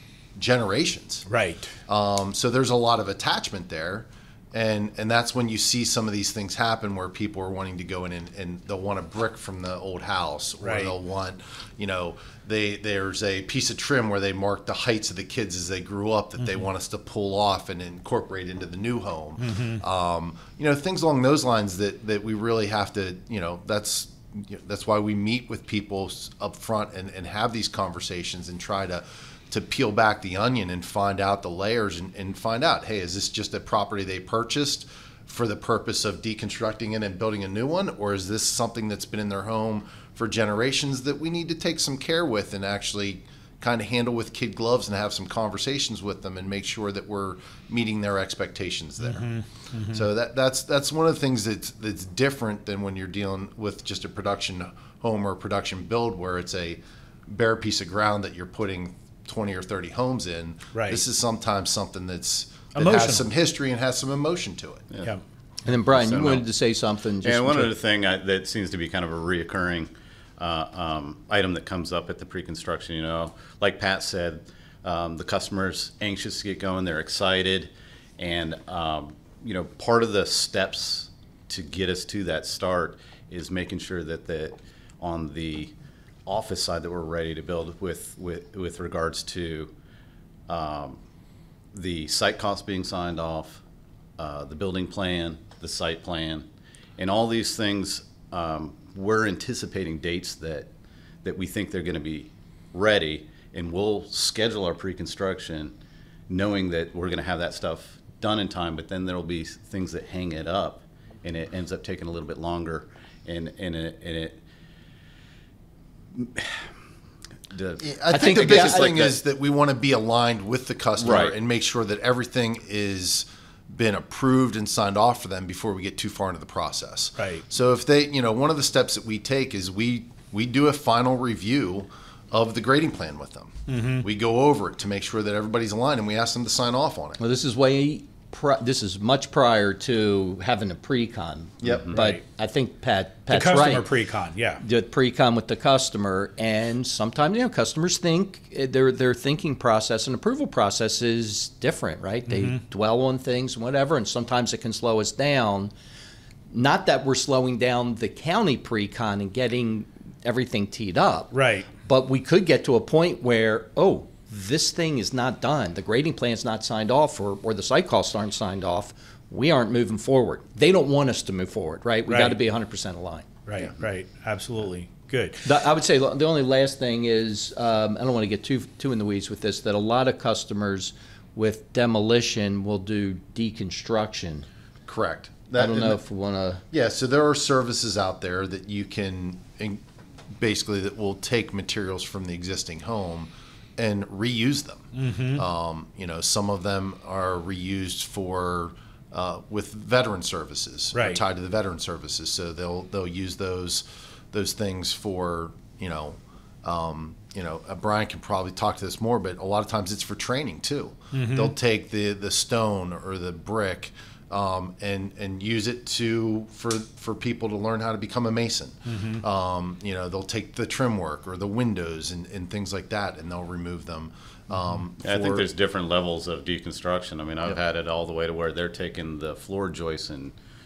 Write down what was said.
generations. right. Um, so there's a lot of attachment there. And, and that's when you see some of these things happen where people are wanting to go in and, and they'll want a brick from the old house or Right. they'll want you know they there's a piece of trim where they mark the heights of the kids as they grew up that they want us to pull off and incorporate into the new home um, you know things along those lines that that we really have to you know that's you know, that's why we meet with people up front and, and have these conversations and try to to peel back the onion and find out the layers and, and find out, hey, is this just a property they purchased for the purpose of deconstructing it and building a new one, or is this something that's been in their home for generations that we need to take some care with and actually kind of handle with kid gloves and have some conversations with them and make sure that we're meeting their expectations there. Mm-hmm, mm-hmm. So that that's that's one of the things that's that's different than when you're dealing with just a production home or a production build where it's a bare piece of ground that you're putting 20 or 30 homes in. Right. This is sometimes something that's that Emotional. has some history and has some emotion to it. Yeah. And then Brian, So you no. wanted to say something. Just And one other thing I, that seems to be kind of a reoccurring uh, um, item that comes up at the pre-construction, you know, like Pat said, um, the customer's anxious to get going, they're excited, and um, you know, part of the steps to get us to that start is making sure that the on the office side that we're ready to build with with with regards to um, the site cost being signed off, uh, the building plan, the site plan, and all these things. Um, we're anticipating dates that that we think they're going to be ready, and we'll schedule our pre-construction, knowing that we're going to have that stuff done in time. But then there'll be things that hang it up, and it ends up taking a little bit longer, and and it, and it the, I, I think, think the the biggest guy- thing like is that we want to be aligned with the customer Right. and make sure that everything is been approved and signed off for them before we get too far into the process. Right. So if they, you know, one of the steps that we take is we we do a final review of the grading plan with them. Mm-hmm. We go over it to make sure that everybody's aligned and we ask them to sign off on it. Well, this is way. Pri- this is much prior to having a pre-con. Yep. But Right. I think Pat Pat's The Pat's customer right. pre-con, yeah. the pre-con with the customer, and sometimes you know customers think eh, their their thinking process and approval process is different, right? They Mm-hmm. dwell on things and whatever, and sometimes it can slow us down. Not that we're slowing down the county pre-con and getting everything teed up, Right. but we could get to a point where, oh, this thing is not done. The grading plan's not signed off, or, or the site costs aren't signed off. We aren't moving forward. They don't want us to move forward, right? We Right. got to be 100% aligned. Right, right. Absolutely. Good. The, I would say the only last thing is um, I don't want to get too too in the weeds with this. That a lot of customers with demolition will do deconstruction. Correct. I don't know that- if we want to. Yeah, so there are services out there that you can, in- basically, that will take materials from the existing home and reuse them. Mm-hmm. Um, you know, some of them are reused for uh, with veteran services, Right. tied to the veteran services. So they'll they'll use those those things for you know. Um, you know, uh, Brian can probably talk to this more, but a lot of times it's for training too. Mm-hmm. They'll take the the stone or the brick um, and and use it to for for people to learn how to become a mason. Mm-hmm. Um, you know, they'll take the trim work or the windows and, and things like that, and they'll remove them. Um, I think there's different levels of deconstruction. I mean, I've Yep. had it all the way to where they're taking the floor joists and